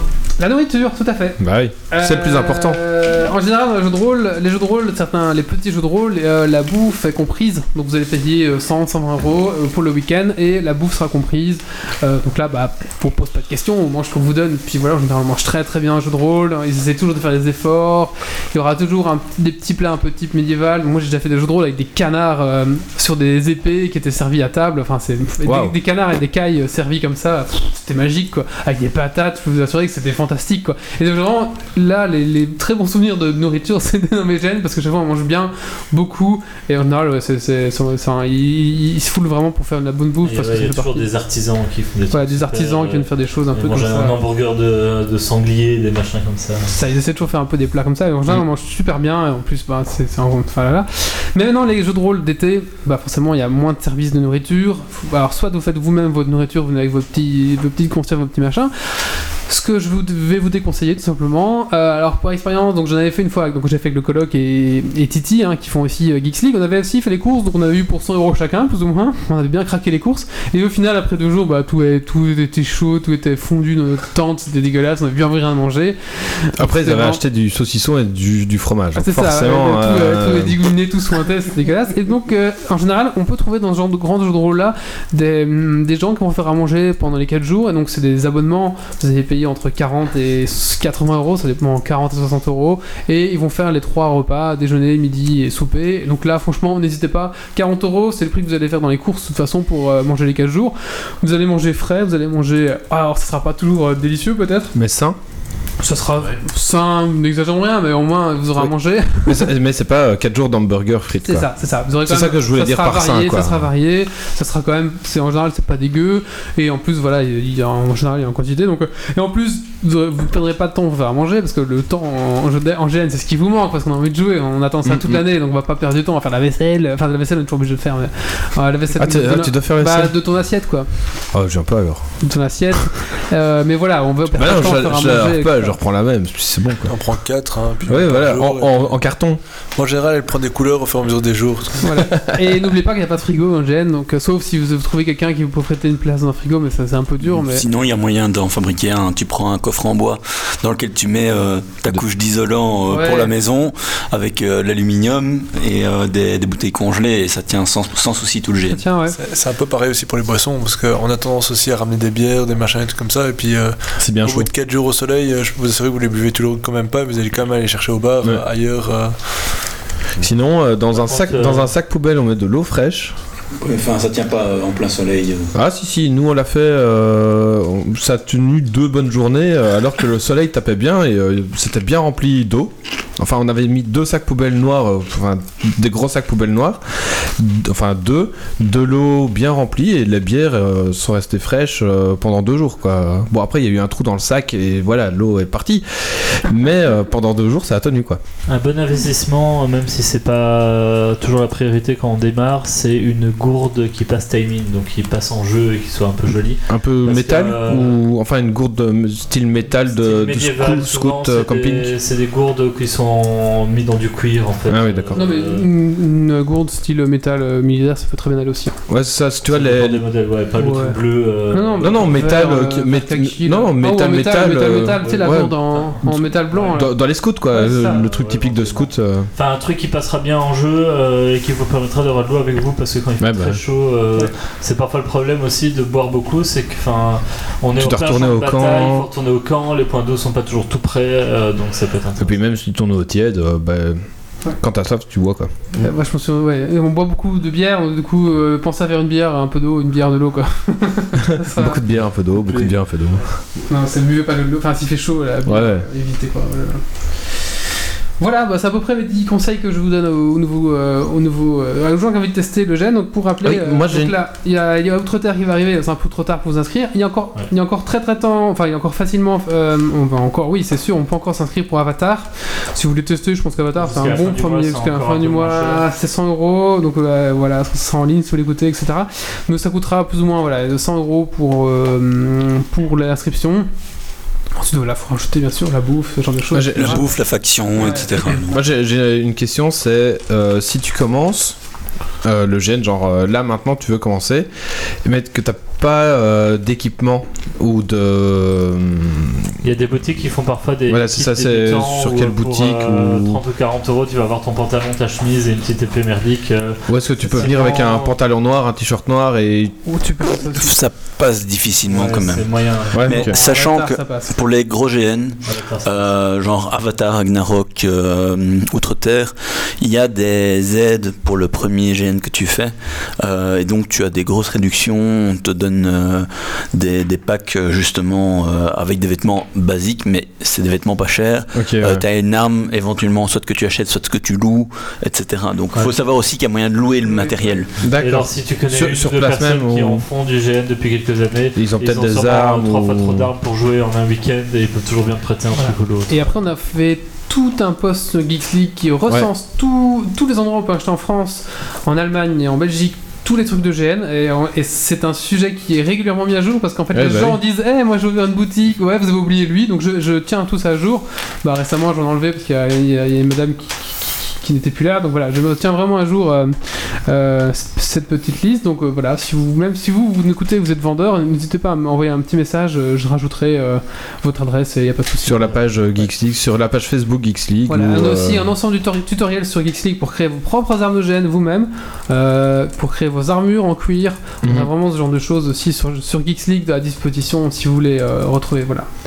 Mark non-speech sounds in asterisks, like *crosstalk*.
La nourriture, tout à fait. Bah oui, c'est le plus important. Euh, En général, dans les jeux de rôle, les jeux de rôle, certains, les petits jeux de rôle, euh, la bouffe est comprise. Donc vous allez payer euh, 100, 120 euros euh, pour le week-end et la bouffe sera comprise. Euh, donc là, bah, on pose pas de questions, on mange ce qu'on vous donne. Puis voilà, en général, on mange très très bien un jeu de rôle. Ils essaient toujours de faire des efforts. Il y aura toujours un- des petits plats un peu type médiéval. Moi, j'ai déjà fait des jeux de rôle avec des canards euh, sur des épées qui étaient servis à table. Enfin, c'est et des- Waouh. des, canards et des cailles euh, servis comme ça. Pff, C'était magique, quoi. Avec des patates, je peux vous assurer que c'était fantastique, quoi. Et donc, vraiment, là, les, les très bons souvenirs de nourriture, *laughs* c'est dans mes gènes parce que chaque fois, on mange bien, beaucoup. Et en général, ouais, c'est, c'est- c'est- c'est un- ils, ils se foulent vraiment pour faire de la bonne bouffe. Et parce ouais, que euh, il y a c'est toujours des artisans qui font des voilà, trucs des super, artisans qui euh, viennent faire des choses un ils peu comme mangent ça. un hamburger de, de sanglier, des machins comme ça. Ça, ils essaient toujours de faire un peu des plats comme ça, et en général, on mange super bien, et en plus, bah, c'est c'est un rond. Enfin, là, là. Mais maintenant, les jeux de rôle d'été, bah, forcément, il y a moins de services de nourriture. Faut- Alors, soit vous faites vous-même votre nourriture, vous venez avec vos petits, vos petites conserves, vos petits machins. Ce que je vous- vais vous déconseiller, tout simplement. euh, alors, pour expérience, donc j'en avais fait une fois, donc j'ai fait avec le coloc et, et Titi, hein, qui font aussi euh, Geeks League. On avait aussi fait les courses, donc on avait eu pour 100 euros chacun, plus ou moins. On avait bien craqué les courses. Et au final, après deux jours, bah, tout, est- tout était chaud, tout était fondu dans notre tente, c'était dégueulasse, on avait bien envie de rien manger. Après, ils avaient Forcément. acheté du saucisson et du, du fromage. Ah, c'est ça, forcément. ouais, tout, euh, euh, tout est dégouliné, tout sointé, c'est dégueulasse. Et donc, euh, en général, on peut trouver dans ce genre de grands jeux de rôle là des, hum, des gens qui vont faire à manger pendant les 4 jours. Et donc, c'est des abonnements, vous allez payer entre 40 et 80 euros, ça dépend 40 et 60 euros. Et ils vont faire les trois repas, déjeuner, midi et souper. Et donc là, franchement, n'hésitez pas, 40 euros, c'est le prix que vous allez faire dans les courses de toute façon pour euh, manger les 4 jours. Vous allez manger frais, vous allez manger. Alors, ça sera pas toujours euh, délicieux peut-être, Mais sain. ça sera sain, n'exagérons rien, mais au moins vous aurez à Oui. manger. Mais, ça- mais c'est pas 4 jours d'hamburger frites. C'est quoi. ça, c'est ça. Vous aurez C'est quand ça même- que je voulais dire sera par ça, varié, quoi. Ça sera varié, ça sera quand même. C'est en général, c'est pas dégueu. Et en plus, voilà, il y a, en général, il y a en quantité. Donc, euh, et en plus, vous aurez- vous ne perdrez pas de temps pour faire à manger parce que le temps en, jeu d'a- en GN, c'est ce qui vous manque parce qu'on a envie de jouer. On attend ça Mm, toute mm. l'année, donc on va pas perdre du temps à faire la vaisselle. Enfin, de la vaisselle, on est toujours obligé de faire. Mais, euh, la vaisselle. Ah, tu, de, ah, tu dois faire bah, ça de ton assiette, quoi. Oh, je viens pas alors. De ton assiette. Euh, mais voilà, on veut perdre Bah pas de non, temps à je, faire à je la manger, rate pas, quoi. je reprends la même, puis c'est bon quoi. On prend 4. Hein, puis Ouais, voilà, par en, jour, en- en carton. et- En général, elle prend des couleurs au fur et à mesure des jours. Voilà. *laughs* Et n'oubliez pas qu'il n'y a pas de frigo en GN, donc euh, sauf si vous trouvez quelqu'un qui vous peut prêter une place dans un frigo, mais ça c'est un peu dur. Mais... Sinon, il y a moyen d'en fabriquer un. Tu prends un coffre en bois dans lequel tu mets euh, ta couche d'isolant euh, Ouais. pour la maison avec euh, l'aluminium et euh, des, des bouteilles congelées et ça tient sans, sans souci tout le jet. Tiens, ouais. C'est c'est un peu pareil aussi pour les boissons, parce qu'on a tendance aussi à ramener des bières, des machins et tout comme ça. Et puis, euh, C'est bien au chaud. bout de 4 jours au soleil, euh, je peux vous assurer que vous les buvez toujours quand même pas, mais vous allez quand même aller chercher au bar, Ouais. euh, ailleurs. euh. Sinon, euh, dans, un contre, sac, euh, dans un sac poubelle, on met de l'eau fraîche. Enfin, ça tient pas euh, en plein soleil. Ah si, si, nous on l'a fait, euh, on- ça a tenu deux bonnes journées euh, alors que le soleil tapait bien et euh, c'était bien rempli d'eau. Enfin, on avait mis deux sacs poubelles noirs, euh, enfin des gros sacs poubelles noirs, d- enfin deux, de l'eau bien remplie et les bières euh, sont restées fraîches euh, pendant deux jours quoi. Bon après il y a eu un trou dans le sac et voilà l'eau est partie, mais euh, pendant deux jours ça a tenu quoi. Un bon investissement, même si c'est pas euh, toujours la priorité quand on démarre, c'est une gourde qui passe timing, donc qui passe en jeu et qui soit un peu jolie. Un peu Parce que, métal euh, ou enfin une gourde de style métal de, Style de médiéval, scout, souvent, scout, euh, c'est des- camping. C'est des gourdes qui sont mises dans du cuir en fait. Ah oui, d'accord. Non mais Euh, une, une gourde style métal euh, militaire ça peut très bien aller aussi. Ouais c'est ça, si tu ça vois dépend les, des modèles, ouais, pas le Ouais. truc bleu. euh, Non, non, métal, vert, euh, qui- mét- tactile. non, Ah, ou en métal, métal, métal, euh, métal, tu sais la ouais. gourde en, en métal blanc. là. Dans, dans les scouts, quoi, Ouais, euh, ça, le euh, truc ouais, typique de éventuellement. scout. euh. Enfin, un truc qui passera bien en jeu euh, et qui vous permettra d'avoir de l'eau avec vous parce que quand il fait Ouais, très bah. chaud, euh, c'est parfois le problème aussi de boire beaucoup. C'est que, enfin, on est Tu en dois plein retourner champ de au bataille, camp. faut retourner au camp, les points d'eau sont pas toujours tout prêts, euh, donc ça peut être Et intéressant. puis même si tu tournes au tiède, euh, bah, quand t'as soif, tu bois, quoi. Euh, moi je pense que, ouais, et on boit beaucoup de bière, donc, du coup euh, pensez à faire une bière, un peu d'eau, une bière de l'eau quoi. Ça, ça- Beaucoup de bière, un peu d'eau, beaucoup de bière, un peu d'eau. Non c'est mieux pas de l'eau, enfin s'il fait chaud là, Ouais, ouais. évitez quoi. Voilà, Voilà, bah, c'est à peu près les 10 conseils que je vous donne aux, aux nouveaux, euh, aux, nouveaux, euh, aux gens qui ont envie de tester le gène. Donc pour rappeler, Ah oui, moi, euh, j'ai donc une- là, il y a, il y a Outre-Terre qui va arriver, c'est un peu trop tard pour vous inscrire. Il y a encore, Ouais. il y a encore très très temps, enfin il y a encore facilement, euh, on va encore, oui c'est sûr, on peut encore s'inscrire pour Avatar. Si vous voulez tester, je pense qu'Avatar c'est un Jusqu'à la bon fin du mois, premier, c'est jusqu'à la encore fin un du peu mois, moins cher. c'est 100 euros, donc euh, voilà, ça sera en ligne si vous l'écoutez, etc. Mais ça coûtera plus ou moins voilà, 100 euros pour, euh, pour l'inscription. tu dois la faut rajouter bien sûr la bouffe, ce genre de Moi, choses. j'ai- La bouffe, la faction, etc. Moi j'ai- j'ai une question, c'est euh, si tu commences euh, le gène, genre euh, là maintenant tu veux commencer, mais que t'as pas euh, d'équipement ou de. euh, Il y a des boutiques qui font parfois des. Voilà, c'est kits ça, c'est débutants sur où, quelle pour, boutique euh, ou- 30 ou 40 euros, tu vas avoir ton pantalon, ta chemise et une petite épée merdique. euh, Ou est-ce que tu peux C'est venir avec un vraiment- pantalon noir, un t-shirt noir et. Ou Oh, tu peux faire ça aussi. Ça passe difficilement ouais, quand même. C'est moyen. ouais. Ouais, Mais ok. sachant Avatar, que ça passe. pour les gros GN, Voilà, t'as ça. euh, genre Avatar, Ragnarok, euh, Outre-Terre, il y a des aides pour le premier GN que tu fais. Euh, et donc tu as des grosses réductions, on te donne euh, des, des packs euh, justement euh, avec des vêtements basiques, mais c'est des vêtements pas chers. Ok, Euh, ouais. t'as une arme éventuellement, soit que tu achètes, soit que tu loues, etc. Donc il faut Ouais. savoir aussi qu'il y a moyen de louer le matériel. Et alors, Euh, D'accord. si tu connais Sur- une ou sur deux place personnes même, qui on- en font du GN depuis quelques années, Ils ont peut-être des sûrement armes. trois fois ou- trop d'armes pour jouer en un week-end et ils peuvent toujours bien te prêter un Voilà. truc ou l'autre. Et après, on a fait tout un post Geeks League qui recense tout- tous les endroits où on peut acheter en France, en Allemagne et en Belgique tous les trucs de GN et, en- et c'est un sujet qui est régulièrement mis à jour parce qu'en fait Eh les bah gens disent eh moi j'ai ouvert une boutique ouais vous avez oublié lui donc je, je tiens tous à jour bah récemment j'en ai enlevé parce qu'il y, a- il y a il y a une madame qui, qui- qui n'était plus là donc voilà je me tiens vraiment à jour euh, euh, c- cette petite liste donc euh, voilà si vous même si vous vous écoutez vous êtes vendeur n'hésitez pas à m'envoyer un petit message euh, je rajouterai euh, votre adresse et il n'y a pas de souci Sur la page euh, Geeks League, sur la page Facebook Geeks League. voilà, ou, un, euh, aussi un ensemble de tutori- tutoriels sur Geeks League pour créer vos propres armes de GN vous-même, euh, pour créer vos armures en cuir. On a Mhm. vraiment ce genre de choses aussi sur, sur Geeks League à disposition si vous voulez euh, retrouver. Voilà.